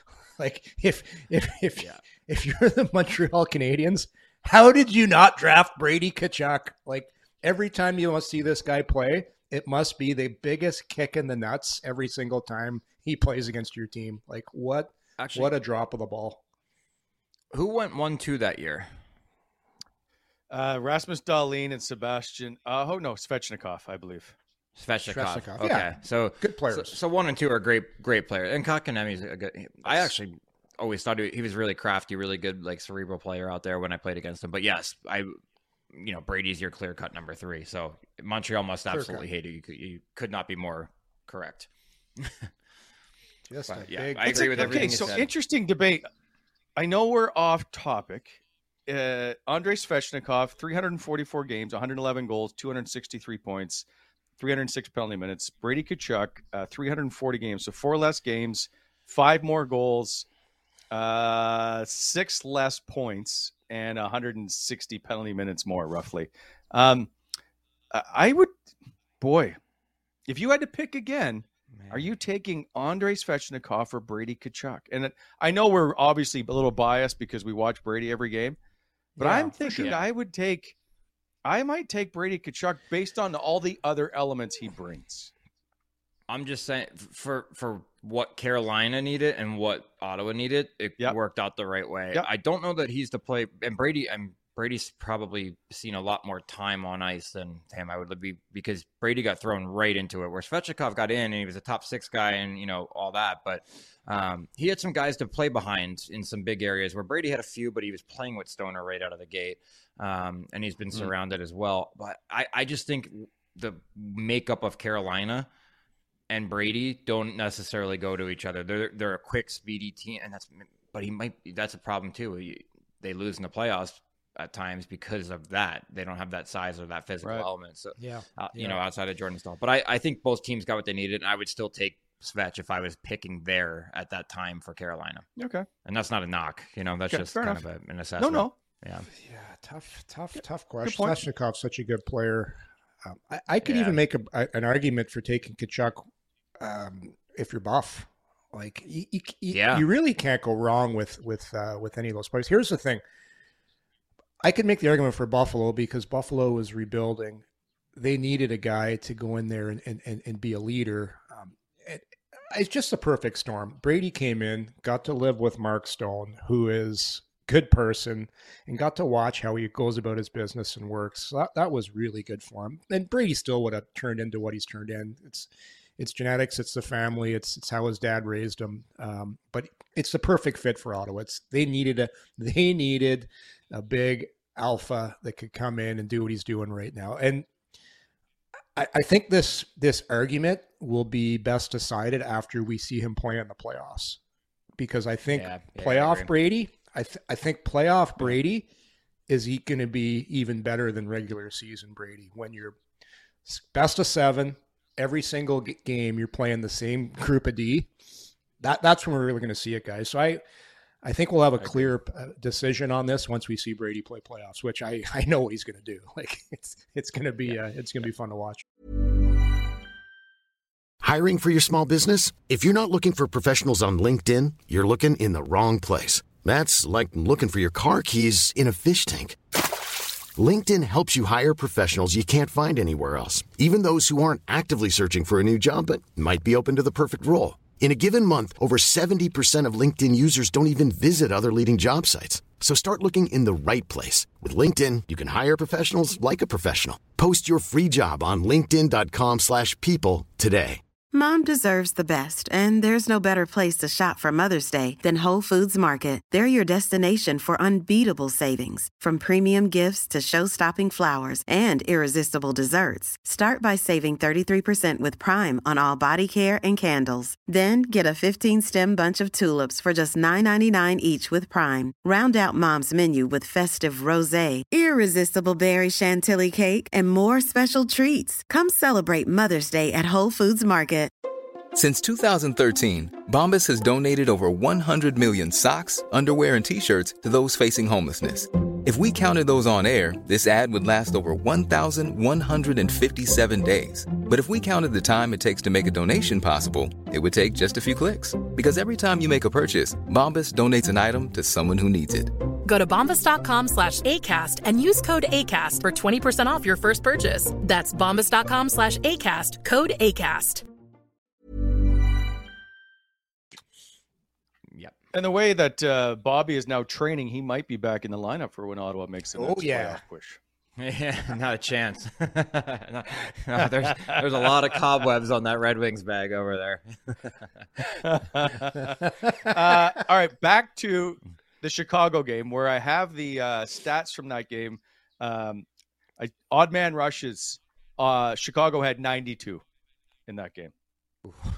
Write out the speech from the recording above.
like if if if if you're the Montreal Canadiens, how did you not draft Brady Tkachuk? Like every time you must see this guy play, it must be the biggest kick in the nuts every single time he plays against your team. Like what? Actually, what a drop of the ball. Who went one two that year? Uh, Rasmus Dahlin and Sebastian. Uh, oh no, Svechnikov, I believe. Svechnikov. Svechnikov, Okay, yeah. so Good players. so one and two are great, great players. And Kotkaniemi's a good. I actually always thought he, he was really crafty, really good, like cerebral player out there when I played against him. But yes, I, you know, Brady's your clear cut number three. So Montreal must absolutely hate you. You could, you could not be more correct. Just But, a yeah, big- I agree with everything Okay, you so said. interesting debate. I know we're off topic. Uh, Andrei Svechnikov, 344 games, 111 goals, 263 points, 306 penalty minutes. Brady Tkachuk, uh, 340 games, so four less games, five more goals, uh, six less points, and 160 penalty minutes more, roughly. Um, I would, boy, if you had to pick again, are you taking Andrei Svechnikov or Brady Tkachuk? And it- I know we're obviously a little biased because we watch Brady every game, but Yeah, I'm thinking sure. I would take, I might take Brady Tkachuk based on all the other elements he brings. I'm just saying for for what Carolina needed and what Ottawa needed, it Yep. worked out the right way. Yep. I don't know that he's the play and Brady and Brady's probably seen a lot more time on ice than him. I would be because Brady got thrown right into it. Where Svechnikov got in and he was a top six guy and you know all that, but um, he had some guys to play behind in some big areas where Brady had a few, but he was playing with Stoner right out of the gate, um, and he's been Mm. surrounded as well. But I, I just think the makeup of Carolina and Brady don't necessarily go to each other. They're they're a quick, speedy team, and that's but he might that's a problem too. He- They lose in the playoffs at times because of that. They don't have that size or that physical Right. element. So Yeah. uh, you know, outside of Jordan Staal. But I, I think both teams got what they needed, and I would still take Svetch if I was picking there at that time for Carolina. Okay. And that's not a knock. You know, that's Okay, just kind enough. of a, an assessment. No, no. Yeah. Yeah, tough, tough, tough question. point. Svechnikov's such a good player. Um, I, I could Yeah. even make a, a- an argument for taking Tkachuk um, if you're buff. Like you, you, you- Yeah. you really can't go wrong with with uh, with any of those players. Here's the thing: I could make the argument for Buffalo because Buffalo was rebuilding. They needed a guy to go in there and and, and, be a leader. Um, it, it's just a perfect storm. Brady came in, got to live with Mark Stone, who is a good person, and got to watch how he goes about his business and works. So that, that was really good for him. And Brady still would have turned into what he's turned in. It's it's genetics, it's the family, it's it's how his dad raised him. Um, but it's the perfect fit for Ottawa. It's they needed a they needed a big alpha that could come in and do what he's doing right now. And I, I think this this argument will be best decided after we see him play in the playoffs, because I think Yeah, yeah, playoff agree. Brady, I th- I think playoff Brady is he going to be even better than regular season Brady when you're best of seven every single g- game you're playing the same group of D. That that's when we're really going to see it, guys. So I I think we'll have a clear uh, decision on this once we see Brady play playoffs, which I I know what he's going to do. Like it's it's going to be uh, it's going to be fun to watch. Hiring for your small business? If you're not looking for professionals on LinkedIn, you're looking in the wrong place. That's like looking for your car keys in a fish tank. LinkedIn helps you hire professionals you can't find anywhere else, even those who aren't actively searching for a new job but might be open to the perfect role. In a given month, over 70% of LinkedIn users don't even visit other leading job sites. So start looking in the right place. With LinkedIn, you can hire professionals like a professional. Post your free job on linkedin.com/people slash people today. Mom deserves the best, and there's no better place to shop for Mother's Day than Whole Foods Market. They're your destination for unbeatable savings, from premium gifts to show-stopping flowers and irresistible desserts. Start by saving 33% with Prime on all body care and candles. Then get a 15-stem bunch of tulips for just $9.99 each with Prime. Round out Mom's menu with festive rosé, irresistible berry chantilly cake, and more special treats. Come celebrate Mother's Day at Whole Foods Market. Since 2013, Bombas has donated over 100 million socks, underwear, and t shirts to those facing homelessness. If we counted those on air, this ad would last over 1,157 days. But if we counted the time it takes to make a donation possible, it would take just a few clicks. Because every time you make a purchase, Bombas donates an item to someone who needs it. Go to bombas.com slash ACAST and use code ACAST for 20% off your first purchase. That's bombas.com slash ACAST, code ACAST. And the way that uh, Bobby is now training, he might be back in the lineup for when Ottawa makes the Oh, yeah. playoff push. Yeah, not a chance. no, no, there's there's a lot of cobwebs on that Red Wings bag over there. uh, all right, back to the Chicago game where I have the uh, stats from that game. Um, I, odd man rushes. Uh, Chicago had 92 in that game.